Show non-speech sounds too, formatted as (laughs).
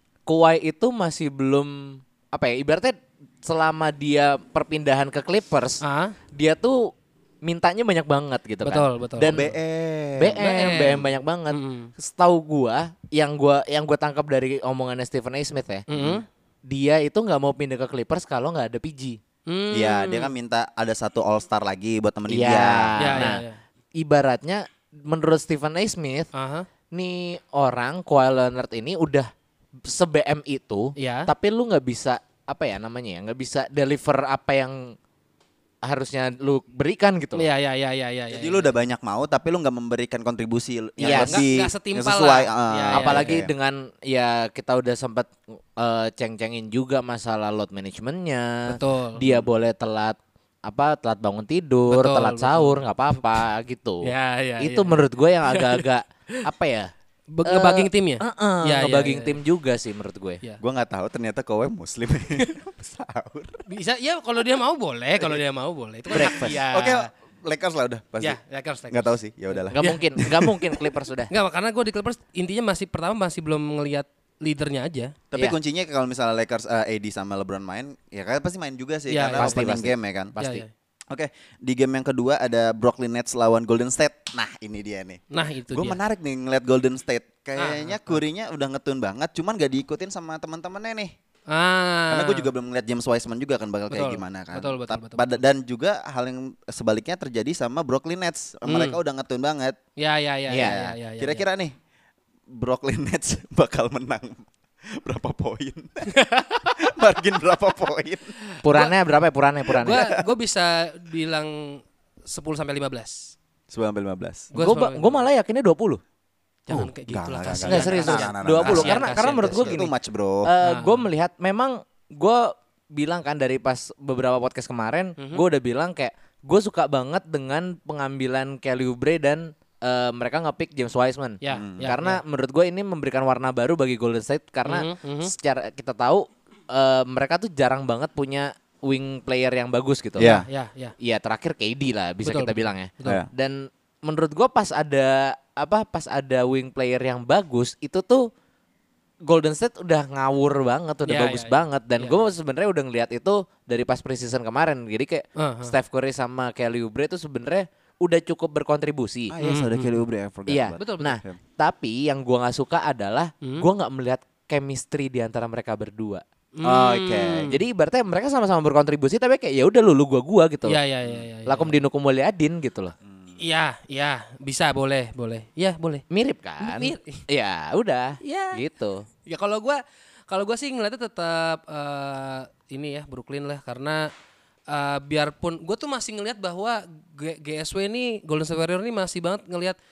Kawhi itu masih belum apa ya ibaratnya selama dia perpindahan ke Clippers Ah, dia tuh mintanya banyak banget gitu Betul, kan. betul. Dan BM. BM, BM banyak banget. Mm-mm. Setahu gua yang gua yang gua tangkap dari omongannya Stephen A. Smith ya. Mhm. Dia itu nggak mau pindah ke Clippers kalau nggak ada PG. Hmm. Iya, dia kan minta ada satu All Star lagi buat temenin Iya. dia. Ya, Nah, ya, ya. Ibaratnya menurut Stephen A. Smith Aha. Nih orang Kawhi Leonard ini udah se-BM itu, Iya. tapi lu nggak bisa apa ya namanya ya, nggak bisa deliver apa yang harusnya lu berikan gitu. loh. Iya, iya, iya, iya, iya. Jadi lu udah banyak mau tapi lu nggak memberikan kontribusi yang Iya, lebih nggak- nggak yang setimpal sesuai. lah. ah, Iya, iya, Apalagi oke. dengan ya kita udah sempat eh, ceng-cengin juga masalah load manajemennya. Betul. Dia boleh telat apa telat bangun tidur, Betul, telat betul. sahur nggak apa-apa (laughs) gitu. Ya, ya, Itu ya. menurut gue yang agak-agak (laughs) apa ya? Be- ngebugging tim ya? Heeh, Ya, ya, ngebugging ya. tim juga sih menurut gue. Ya. Gua nggak tahu ternyata kowe muslim. (laughs) Sahur. Bisa ya kalau dia mau boleh, kalau dia mau boleh. Itu kan Breakfast. Oke, Lakers lah udah pasti. Ya, Lakers, Lakers. Nggak tahu sih, ya udahlah. Nggak mungkin, nggak mungkin Clippers sudah. Enggak, karena gue di Clippers intinya masih pertama masih belum ngelihat leadernya aja. Tapi Iya. kuncinya kalau misalnya Lakers eh, AD sama LeBron main, ya kan pasti main juga sih Iya, karena iya. Pasti, opening pasti. game ya kan. Pasti. Ya, ya. Oke, di game yang kedua ada Brooklyn Nets lawan Golden State. Nah, ini dia nih. Nah, itu Gue dia. menarik nih ngeliat Golden State. kayaknya Kurinya udah ngetun banget, cuman gak diikutin sama teman-temannya nih. Ah. Karena gue juga belum ngeliat James Wiseman juga kan bakal kayak Betul, gimana kan. betul, betul, betul, pada- Dan juga hal yang sebaliknya terjadi sama Brooklyn Nets. Hmm. Mereka udah ngetun banget. Ya ya ya Iya. ya ya ya. ya, Kira-kira nih Brooklyn Nets (laughs) bakal menang berapa poin? (laughs) Margin berapa poin? Purannya berapa ya purannya purannya? Gua gua bisa bilang 10 sampai 15. 9 sampai 15. Gua Gue sama- gua malah yakinnya 20. Jangan Oh, kayak gitu lah enggak, kasihan. Enggak serius, Nah, nah, nah, 20 nah, kasihan, karena karena kasihan, menurut gue kasihan. gini. Itu match, Bro. eh Ah. gue melihat memang gue bilang kan dari pas beberapa podcast kemarin, Mhm. gue udah bilang kayak gue suka banget dengan pengambilan Kelly Oubre dan eh, mereka ngepick James Wiseman. Ya, Hmm. ya, karena menurut gue ini memberikan warna baru bagi Golden State karena Mhm, mhm. secara kita tahu eh, mereka tuh jarang banget punya wing player yang bagus gitu. Iya. ya ya. Iya terakhir KD lah bisa Betul, kita betul. bilang ya. Betul. Iya. Dan menurut gua pas ada apa pas ada wing player yang bagus itu tuh Golden State udah ngawur banget, udah Iya, bagus iya, iya. banget dan Iya. gue sebenarnya udah ngeliat itu dari pas preseason kemarin. Jadi kayak Uh, uh. Steph Curry sama Kelly Oubre itu sebenarnya udah cukup berkontribusi. Ah, yes, ada Kelly Oubre, I forgot Iya. Betul, betul. Nah, tapi yang gua nggak suka adalah Hmm. gua nggak melihat chemistry di antara mereka berdua. Oke. Jadi ibaratnya mereka sama-sama berkontribusi tapi kayak ya udah lu lu gua gua gitu loh. Iya iya iya iya. Lakum dinukum mulyadin gitu loh. Iya, iya, bisa boleh, boleh. Iya, boleh. Mirip kan? Mir- Ya udah. Iya. Gitu. Ya kalau gua kalau gua sih ngeliatnya tetap eh, ini ya Brooklyn lah karena eh, biarpun gue tuh masih ngelihat bahwa G- GSW ini Golden State Warrior ini masih banget ngelihat